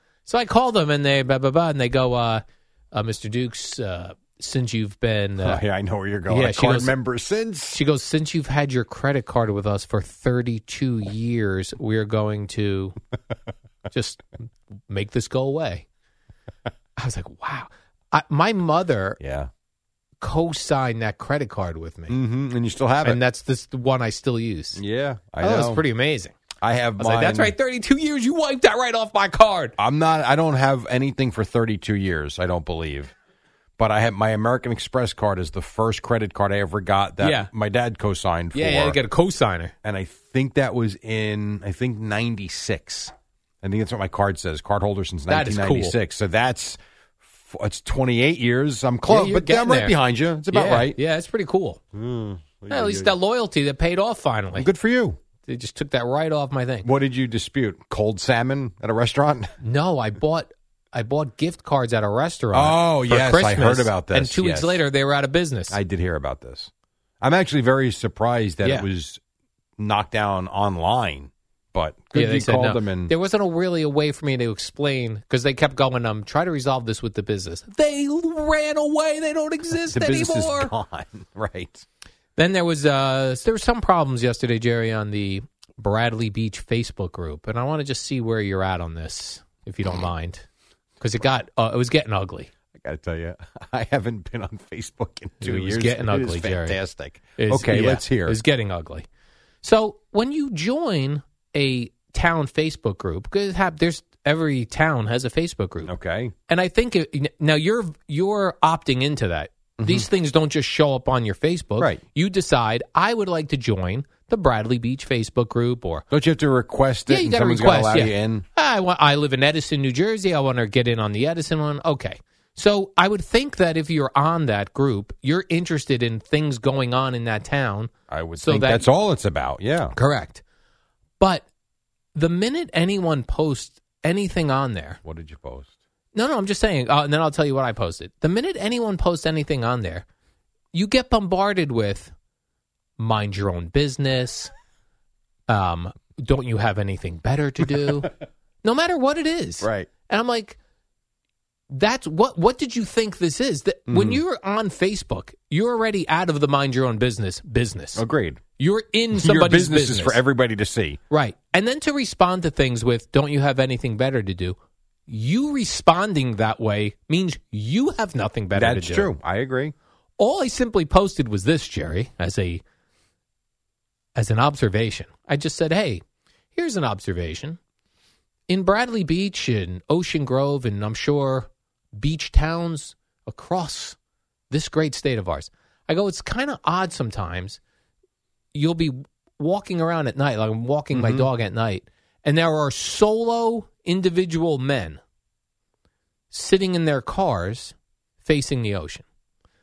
So I call them and they blah blah blah and they go, uh, uh, Mr. Dukes, uh, since you've been, uh, Oh, yeah, I know where you're going. Yeah, A she card goes- member since. she goes, since you've had your credit card with us for 32 years, we're going to just make this go away. I was like, wow. I, my mother Yeah. co-signed that credit card with me, hmm And you still have it. and that's this the one I still use. yeah, I Oh, know. that's pretty amazing. I have I was like, that's mine- right, 32 years. You wiped that right off my card. I'm not. I don't have anything for 32 years. I don't believe. But I have my American Express card is the first credit card I ever got that Yeah. my dad co-signed Yeah, for. yeah, you got a co-signer. and I think that was in I think 96. I think that's what my card says. Card holder since That is cool. 1996. So that's f- it's 28 years. I'm close, Yeah, you're but I'm getting right there. behind you. It's about Yeah, right. Mm. Yeah, it's pretty cool. Yeah, at least that loyalty that paid off finally. Good for you. They just took that right off my thing. What did you dispute? Cold salmon at a restaurant? No, I bought I bought gift cards at a restaurant. Oh, for yes, I Christmas, heard about this, And two yes. weeks later, they were out of business. I did hear about this. I'm actually very surprised that Yeah. it was knocked down online, but good yeah, you they said called no. them and there wasn't a really a way for me to explain because they kept going. Um, try to resolve this with the business. They ran away. They don't exist the business anymore. is gone. right. Then there was uh, there were some problems yesterday, Jerry, on the Bradley Beach Facebook group, and I want to just see where you're at on this, if you don't mind, because it got uh, it was getting ugly. I got to tell you, I haven't been on Facebook in two It was years. getting It is ugly, Jerry. fantastic. Is- okay, yeah, let's hear. It's getting ugly. So when you join a town Facebook group, 'cause it hap- there's every town has a Facebook group, okay, and I think it, now you're you're opting into that. These things don't just show up on your Facebook. Mm-hmm. Right. You decide I would like to join the Bradley Beach Facebook group or Don't you have to request it yeah, you and got to someone's gotta request. allow yeah. you in? I want. I live in Edison, New Jersey. I want to get in on the Edison one. Okay. So I would think that if you're on that group, you're interested in things going on in that town. I would so think that, that's all it's about. Yeah. Correct. But the minute anyone posts anything on there, What did you post? no, no, I'm just saying, uh, and then I'll tell you what I posted. The minute anyone posts anything on there, you get bombarded with mind your own business. Um, don't you have anything better to do? no matter what it is. Right. And I'm like, that's what what did you think this is? That when Mm. you're on Facebook, you're already out of the mind your own business business. Agreed. You're in somebody's Your business, is for everybody to see. Right. And then to respond to things with, don't you have anything better to do? You responding that way means you have nothing better That's to do. true. I agree. All I simply posted was this, Jerry, as a as an observation. I just said, hey, here's an observation. In Bradley Beach and Ocean Grove and I'm sure beach towns across this great state of ours. I go, it's kind of odd sometimes. You'll be walking around at night, like I'm walking my dog at night, and there are solo individual men sitting in their cars facing the ocean.